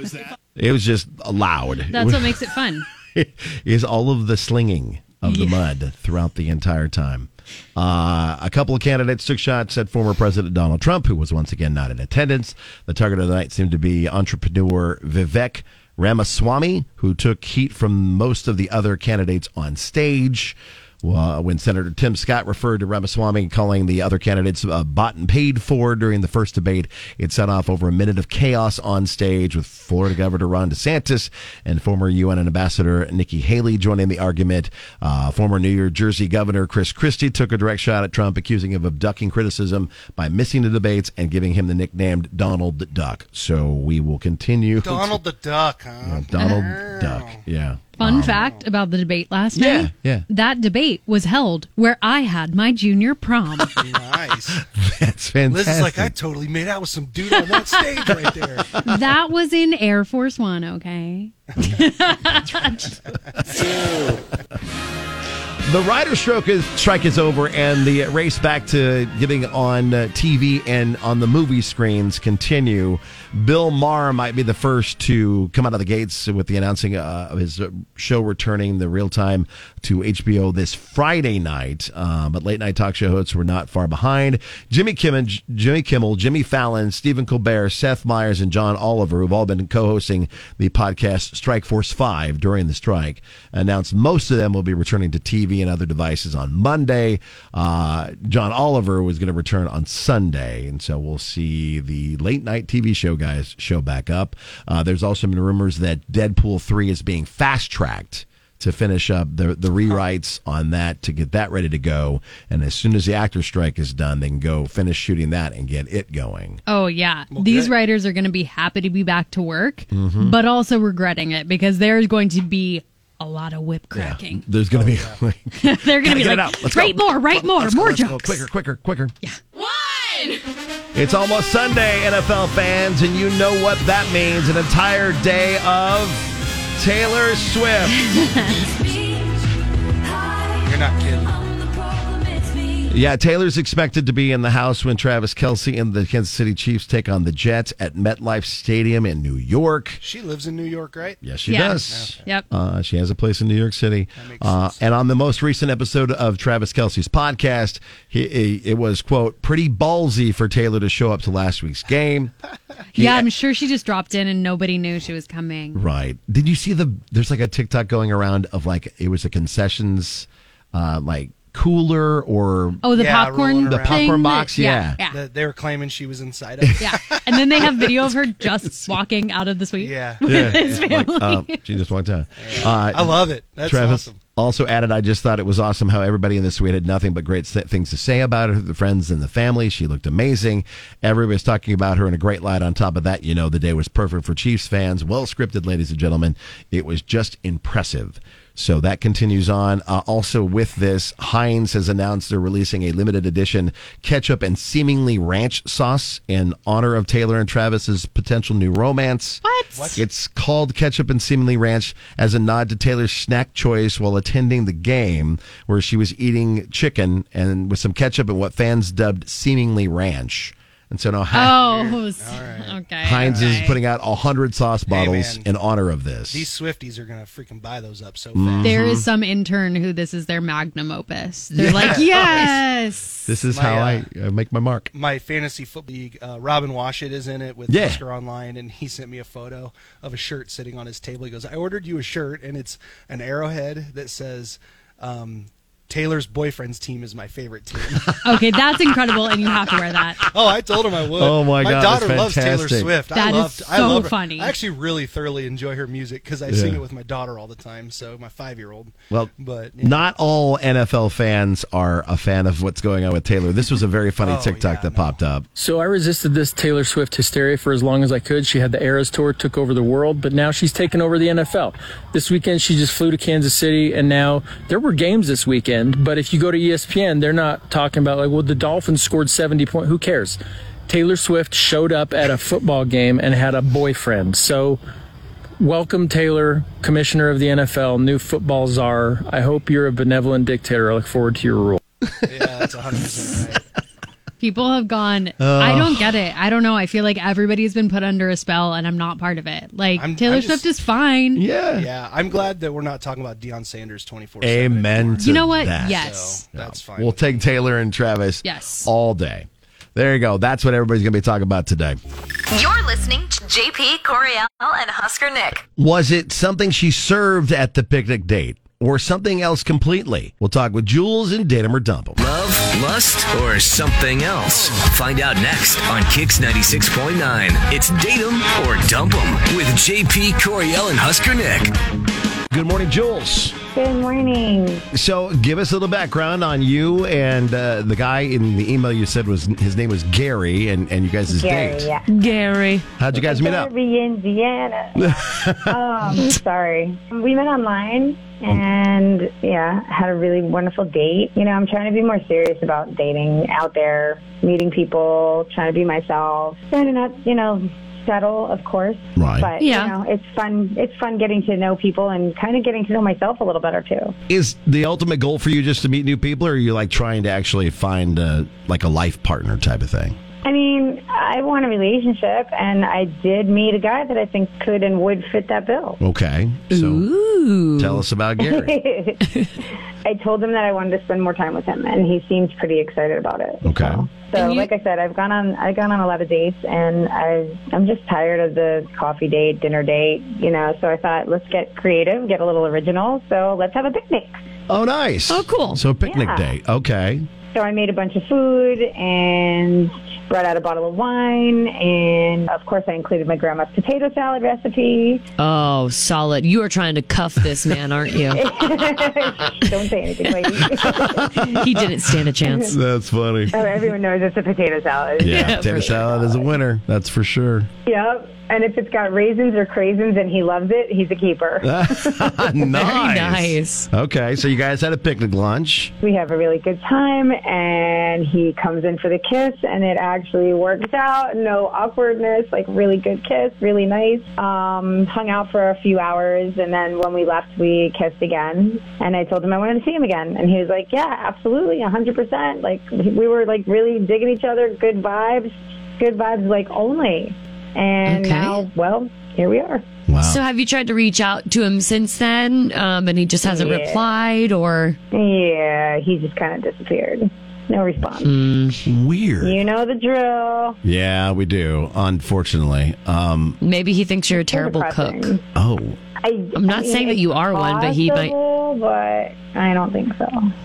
it was just loud. That's what makes it fun. is all of the slinging of the Yeah. mud throughout the entire time. Uh, a couple of candidates took shots at former President Donald Trump, who was once again not in attendance. The target of the night seemed to be entrepreneur Vivek Ramaswamy, who took heat from most of the other candidates on stage. Uh, when Senator Tim Scott referred to Ramaswamy calling the other candidates uh, bought and paid for during the first debate, it set off over a minute of chaos on stage with Florida Governor Ron DeSantis and former UN Ambassador Nikki Haley joining the argument. Uh, former New Jersey Governor Chris Christie took a direct shot at Trump, accusing him of ducking criticism by missing the debates and giving him the nickname Donald Duck. So we will continue. Donald the Duck, huh? Donald Duck. Yeah. Fun fact about the debate last Yeah, night. yeah. That debate was held where I had my junior prom. Nice. That's fantastic. Liz is like, I totally made out with some dude on that stage right there. that was in Air Force One, okay? The rider stroke is, strike is over, and the race back to getting on uh, TV and on the movie screens continue. Bill Maher might be the first to come out of the gates with the announcing uh, of his uh, show returning the real time to HBO this Friday night. Uh, but late night talk show hosts were not far behind. Jimmy Kimmel, Jimmy Kimmel, Jimmy Fallon, Stephen Colbert, Seth Meyers, and John Oliver, who've all been co-hosting the podcast Strike Force Five during the strike, announced most of them will be returning to TV and other devices on Monday. Uh, John Oliver was going to return on Sunday, and so we'll see the late night TV show guys show back up. Uh, there's also been rumors that Deadpool Three is being fast tracked to finish up the the rewrites on that to get that ready to go. And as soon as the actor strike is done, they can go finish shooting that and get it going. Oh yeah. These Mm-hmm. writers are going to be happy to be back to work, but also regretting it because there's going to be a lot of whip cracking. There's going to be like, They're going Gotta to be get it like, out. Let's write go. more, write more, Let's go, more let's go. jokes. Quicker, quicker, quicker. Yeah. It's almost Sunday, NFL fans, and you know what that means an entire day of Taylor Swift. You're not kidding. yeah, Taylor's expected to be in the house when Travis Kelsey and the Kansas City Chiefs take on the Jets at MetLife Stadium in New York. She lives in New York, right? Yes, she Yeah. does. Okay. Yep. Uh, she has a place in New York City. Uh, and on the most recent episode of Travis Kelsey's podcast, he, he- it was, quote, pretty ballsy for Taylor to show up to last week's game. yeah, I'm sure she just dropped in and nobody knew she was coming. Right. Did you see the, there's like a TikTok going around of like, it was a concessions, uh, like cooler or. Oh, the Yeah, popcorn, rolling The around. popcorn thing box, that- yeah. yeah. The- they were claiming she was inside of Yeah, and then they have video of her just walking out of the suite. Yeah. with Yeah. his Like, family. uh, she just walked out. Uh, I love it. That's Travis awesome. also added, I just thought it was awesome how everybody in the suite had nothing but great th- things to say about her, the friends and the family. She looked amazing. Everybody was talking about her in a great light. On top of that, you know, the day was perfect for Chiefs fans. Well scripted, ladies and gentlemen. It was just impressive. So that continues on. Uh, also, with this, Heinz has announced they're releasing a limited edition ketchup and seemingly ranch sauce in honor of Taylor and Travis's potential new romance. What? It's called Ketchup and Seemingly Ranch as a nod to Taylor's snack choice while attending the game, where she was eating chicken and with some ketchup and what fans dubbed Seemingly Ranch. And so now Hi- Oh, s- okay. Heinz all is right. putting out a hundred sauce bottles man. in honor of this. These Swifties are gonna freaking buy those up so Mm. fast. There Mm-hmm. is some intern who this is their magnum opus. They're like, yes. this is My, how I, uh, I make my mark. My fantasy football league, uh, Robin Washit is in it with Yeah. Oscar online, and he sent me a photo of a shirt sitting on his table. He goes, "I ordered you a shirt, and it's an arrowhead that says." Um, Taylor's boyfriend's team is my favorite team. Okay, that's incredible, and you have to wear that. oh, I told him I would. Oh, my God, that's daughter loves Taylor fantastic. Swift. I That is loved, I so love her. funny. I actually really thoroughly enjoy her music because I sing it with my daughter all the time. So my five year old. Well, but yeah. not all NFL fans are a fan of what's going on with Taylor. This was a very Oh, funny TikTok that popped up. So I resisted this Taylor Swift hysteria for as long as I could. She had the Eras Tour, took over the world, but now she's taken over the NFL. This weekend, she just flew to Kansas City, and now there were games this weekend. But if you go to E ESPN, they're not talking about like, well, the Dolphins scored 70 points. Who cares? Taylor Swift showed up at a football game and had a boyfriend. So welcome, Taylor, commissioner of the NFL, new football czar. I hope you're a benevolent dictator. I look forward to your rule. yeah, that's 100% right. People have gone, I don't get it. I don't know. I feel like everybody's been put under a spell, and I'm not part of it. Like, I'm- Taylor I'm Swift just- is fine. Yeah. Yeah, I'm glad that we're not talking about Deion Sanders 24 Amen. to You know what? that. Yes. That's fine. We'll take Taylor and Travis Yes. all day. There you go. That's what everybody's going to be talking about today. You're listening to JP Coriel and Husker Nick. Was it something she served at the picnic date or something else completely? We'll talk with Jules and Datum or Dump 'Em. Love, lust, or something else? Find out next on Kix 96.9. It's Date 'em or Dump 'em with JP Coriel and Husker Nick. Good morning, Jules. Good morning. So, give us a little background on you and uh, the guy in the email you said was his name was Gary, and and you guys' Gary, date. yeah. Gary. How'd you guys meet up? Derby, Indiana. um, sorry. We met online and yeah, had a really wonderful date. You know, I'm trying to be more serious about dating out there, meeting people, trying to be myself, trying to not, you know, settle, of course. Right. But Yeah. you know, it's fun it's fun getting to know people and kind of getting to know myself a little better too. Is the ultimate goal for you just to meet new people, or are you like trying to actually find a, like a life partner type of thing? I mean, I want a relationship and I did meet a guy that I think could and would fit that bill. Okay. So tell us about Gary. I told him that I wanted to spend more time with him, and he seemed pretty excited about it. Okay. So, so like I said, I've gone on I've gone on a lot of dates, and I I'm just tired of the coffee date, dinner date, you know. So I thought, let's get creative, get a little original. So let's have a picnic. Oh, nice. Oh, cool. So picnic Yeah. date. Okay. So I made a bunch of food and brought out a bottle of wine, and of course, I included my grandma's potato salad recipe. Oh, solid. You are trying to cuff this man, aren't you? Don't say anything, lady. he didn't stand a chance. That's funny. Oh, everyone knows it's a potato salad. Yeah, potato salad is a winner. That's for sure. Yep. And if it's got raisins or craisins and he loves it, he's a keeper. nice. nice. Okay, so you guys had a picnic lunch. we have a really good time, and he comes in for the kiss, and it actually works out. No awkwardness, like really good kiss, really nice. Um, hung out for a few hours, and then when we left, we kissed again. And I told him I wanted to see him again, and he was like, "Yeah, absolutely, a 100%." Like we were like really digging each other, good vibes, good vibes like only. And now, well, here we are. So, have you tried to reach out to him since then? Um, and he just hasn't Yeah. replied, or yeah, he just kind of disappeared. No response. Hmm. Weird. You know the drill. Yeah, we do. Unfortunately, um, maybe he thinks you're a terrible cook. depressing. oh, I, I'm not saying that you it's are one, but he might- possible, But I don't think so.